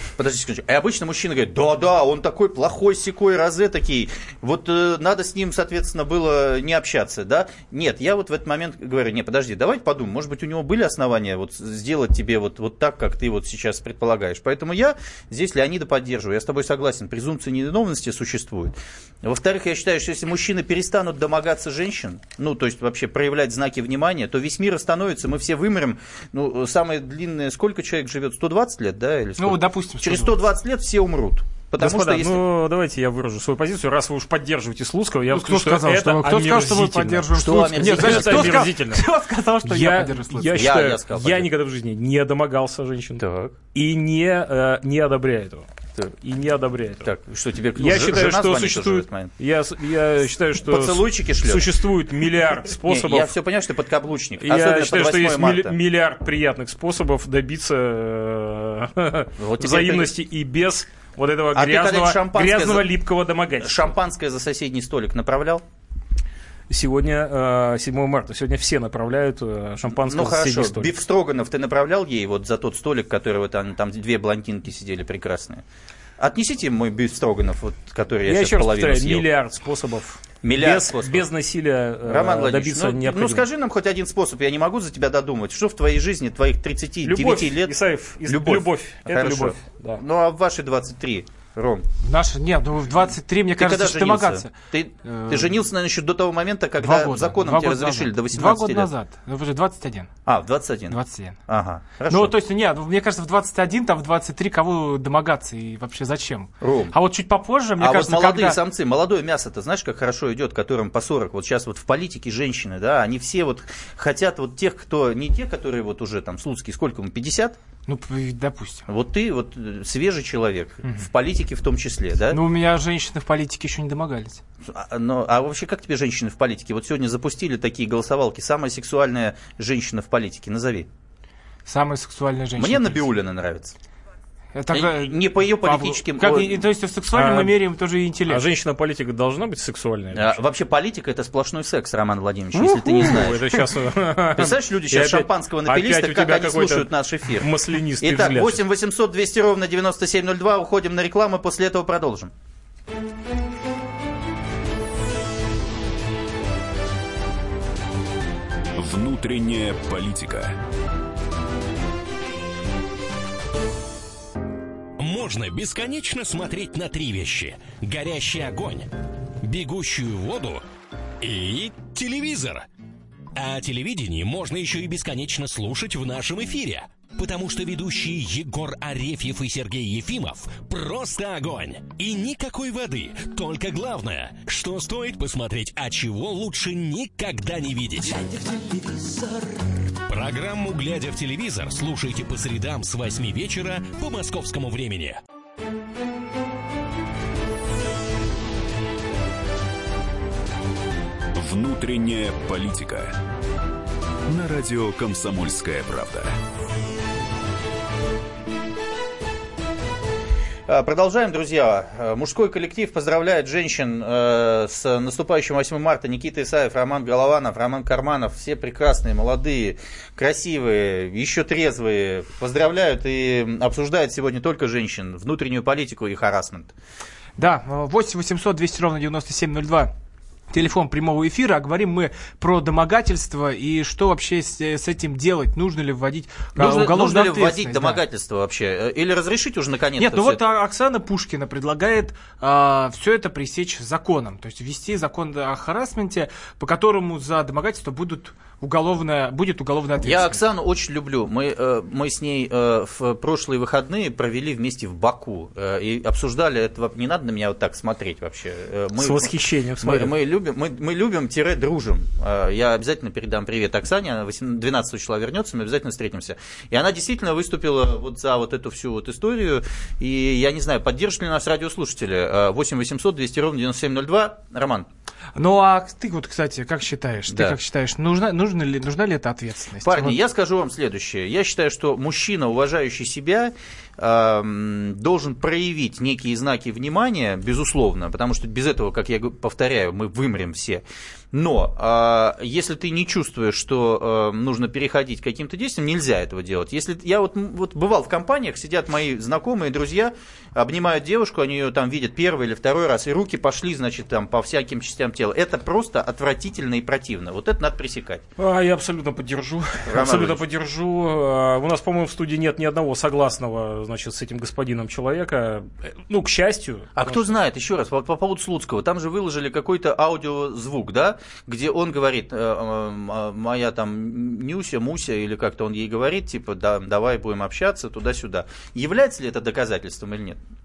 Подожди секундочку. И обычно мужчина говорит, да-да, он такой плохой, секой, розе такие. Вот э, надо с ним, соответственно, было не общаться, да? Нет, я вот в этот момент говорю, не, подожди, давай подумаем, может быть, у него были основания вот сделать тебе вот, вот так, как ты вот сейчас предполагаешь. Поэтому я здесь Леонида поддерживаю, я с тобой согласен, презумпция невиновности существует. Во-вторых, я считаю, что если мужчины перестанут домогаться женщин, ну, то есть вообще проявлять знаки внимания, то весь мир остановится, мы все вымрем. Ну, самое длинное, сколько человек живет? 120 лет, да? Или Ну, сколько? вот, допустим, Через что- 120 лет все умрут. Потому Господа, что если... ну давайте я выражу свою позицию. Раз вы уж поддерживаете Слуцкого, я Ну, вот кто скажу, что сказал, это что, кто сказал, что мы омерзительно. поддерживаем Что Слуцкого? Нет, омерзительно? знаешь, Это кто, сказал, омерзительно. кто сказал, что я, Я, поддерживаю Слуцкого? я Я- считаю, я сказал, я поддерживаю. никогда в жизни не домогался женщин и не, э, не одобряю этого. Так. И не одобряю этого. Так, что тебе... ну, Я ж- считаю, жена что звонит уже в существует, этот момент. я, с- я считаю, что Поцелуйчики шлет. существует миллиард Не, способов. я все понимаю, что ты подкаблучник. Я особенно считаю, под что 8 есть милли- марта. миллиард приятных способов добиться э, Вот теперь взаимности и без вот этого А ты когда-нибудь грязного, шампанское грязного за- липкого домогательства. Шампанское за соседний столик направлял? Сегодня э, 7 марта, сегодня все направляют э, шампанское Ну за соседний хорошо, столик. Биф Строганов ты направлял ей вот за тот столик, который вот там, там две блондинки сидели прекрасные? Отнесите мой биф Строганов, вот, который я, Я сейчас еще раз половину повторяю, съел. миллиард способов. Миллиард без, способов. без насилия э, Роман Владимирович, добиться ну, ну необходимого. скажи нам хоть один способ, я не могу за тебя додумать. Что в твоей жизни, твоих 39 любовь, лет? Исаев, Ис- Любовь. Это Хорошо. любовь. да. Ну а в ваши 23, Ром, Наш, нет, ну в 23, мне Ты кажется, когда что женился? домогаться. Ты, Э, ты женился, наверное, еще до того момента, Два когда года. законом два тебе года разрешили назад. до 18 Два года лет. назад. Ну, уже 21. А, в 21. 21. Ага, хорошо. Ну, то есть, нет, мне кажется, в 21, там в 23 кого домогаться и вообще зачем? Ром. А вот чуть попозже, мне а кажется, вот молодые когда... самцы, молодое мясо-то, знаешь, как хорошо идет, которым по 40. Вот сейчас вот в политике женщины, да, они все вот хотят вот тех, кто не те, которые вот уже там Слуцкий, сколько ему, 50? Ну, п- допустим. Вот ты вот э, свежий человек, в политике в том числе, да? Ну, у меня женщины в политике еще не домогались. А, но- а вообще, как тебе женщины в политике? Вот сегодня запустили такие голосовалки. Самая сексуальная женщина в политике, назови. Самая сексуальная женщина. Мне Набиулина нравится. Это, Э, не по ее политическим... Как, о, и- то есть в сексуальном А- мы меряем тоже и интеллект. А женщина-политика должна быть сексуальной? А, Вообще политика это сплошной секс, Роман Владимирович, если ты не Ой, знаешь. это сейчас... Представляешь, люди сейчас опять- шампанского напились, опять так у как тебя они какой-то слушают наш эфир. Маслянистый Итак, взгляд. 8 800 200 ровно 9702, уходим на рекламу, после этого продолжим. Внутренняя политика. Можно бесконечно смотреть на три вещи. Горящий огонь, бегущую воду и телевизор. А телевидение можно еще и бесконечно слушать в нашем эфире, потому что ведущие Егор Арефьев и Сергей Ефимов просто огонь. И никакой воды, только главное, что стоит посмотреть, а чего лучше никогда не видеть. Программу «Глядя в телевизор» слушайте по средам с 8 вечера по московскому времени. Внутренняя политика. На радио «Комсомольская правда». А, Продолжаем, друзья. Э, Мужской коллектив поздравляет женщин э, с наступающим 8 марта. Никита Исаев, Роман Голованов, Роман Карманов. Все прекрасные, молодые, красивые, еще трезвые. Поздравляют и обсуждают сегодня только женщин, внутреннюю политику и харасмент. Да, э, 8 800 200 ровно 9702. Телефон прямого эфира, а говорим мы про домогательство и что вообще с, э, с этим делать, нужно ли вводить а, нужно, уголовную нужно ли вводить ответственность, да. домогательство вообще? Э, Или разрешить уже наконец-то? Нет, ну всё вот это? а, Оксана Пушкина предлагает все это пресечь законом, то есть ввести закон о харасменте, по которому за домогательство будут уголовная, будет уголовная Я ответственность. Оксану очень люблю. Мы, э, мы с ней э, в прошлые выходные провели вместе в Баку э, и обсуждали это. воп- Не надо на меня вот так смотреть вообще. Э, мы- С восхищением Мы, смотрю. мы любим, мы, мы любим тире дружим. Э, Я обязательно передам привет Оксане, она 18 12 числа вернется, мы обязательно встретимся. И она действительно выступила вот за вот эту всю вот историю. И я не знаю, поддержат ли нас радиослушатели. Э, 8 800 200 ровно 9702. Роман, Ну а ты вот, кстати, как считаешь? Да. Ты как считаешь, нужна, нужна, ли, нужна ли эта ответственность? Парни, Вот. я скажу вам следующее. Я считаю, что мужчина, уважающий себя, эм, должен проявить некие знаки внимания, безусловно, потому что без этого, как я г- повторяю, мы вымрем все. Но а, если ты не чувствуешь, что эм, нужно переходить к каким-то действиям, нельзя этого делать. Если я вот, м, вот бывал в компаниях, сидят мои знакомые, друзья, обнимают девушку, они ее там видят первый или второй раз, и руки пошли, значит, там по всяким частям тела. Это просто отвратительно и противно. Вот это надо пресекать. А, я абсолютно поддержу. Роман абсолютно Ильич. поддержу. А, У нас, по-моему, в студии нет ни одного согласного, значит, с этим господином человека. Э, Ну, к счастью. А кто знает, еще раз, по, по поводу Слуцкого, там же выложили какой-то аудиозвук, да, где он говорит, э, э, м- моя там Нюся, Муся, или как-то он ей говорит, типа, да, давай будем общаться туда-сюда. Является ли это доказательством или нет?